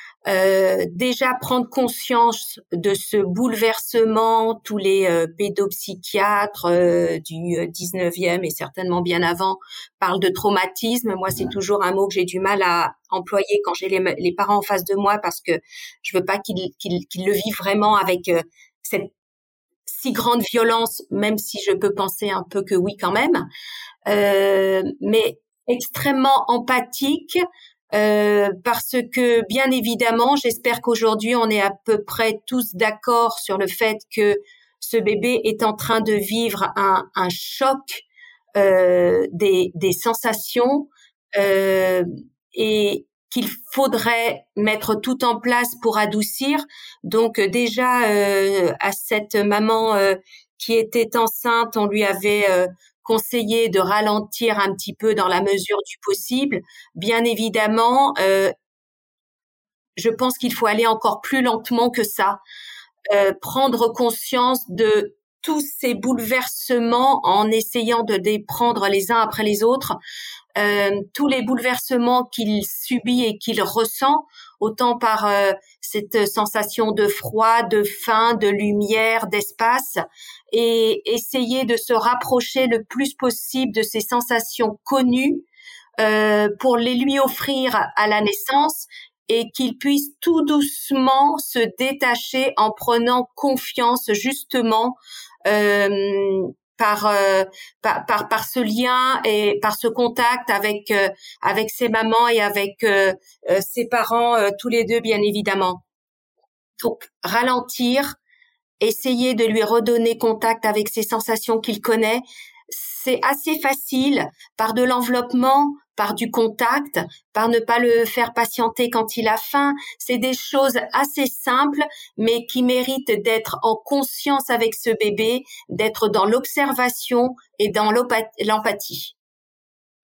Euh, déjà prendre conscience de ce bouleversement, tous les euh, pédopsychiatres euh, du 19e et certainement bien avant parlent de traumatisme. Moi, c'est toujours un mot que j'ai du mal à employer quand j'ai les, parents en face de moi parce que je veux pas qu'ils qu'ils le vivent vraiment avec cette si grande violence, même si je peux penser un peu que oui quand même. mais extrêmement empathique, euh, parce que bien évidemment, j'espère qu'aujourd'hui on est à peu près tous d'accord sur le fait que ce bébé est en train de vivre un, un choc euh, des, des, sensations euh, et qu'il faudrait mettre tout en place pour adoucir. Donc déjà euh, à cette maman euh, qui était enceinte, on lui avait conseiller de ralentir un petit peu dans la mesure du possible. Bien évidemment, euh, je pense qu'il faut aller encore plus lentement que ça, euh, prendre conscience de tous ces bouleversements en essayant de les prendre les uns après les autres, euh, tous les bouleversements qu'il subit et qu'il ressent, autant par euh, cette sensation de froid, de faim, de lumière, d'espace, et essayer de se rapprocher le plus possible de ces sensations connues euh, pour les lui offrir à la naissance et qu'il puisse tout doucement se détacher en prenant confiance justement euh, par, euh, par, par ce lien et par ce contact avec euh, avec ses mamans et avec euh, ses parents tous les deux bien évidemment. Donc ralentir, essayer de lui redonner contact avec ses sensations qu'il connaît, c'est assez facile par de l'enveloppement, par du contact, par ne pas le faire patienter quand il a faim. C'est des choses assez simples, mais qui méritent d'être en conscience avec ce bébé, d'être dans l'observation et dans l'empathie.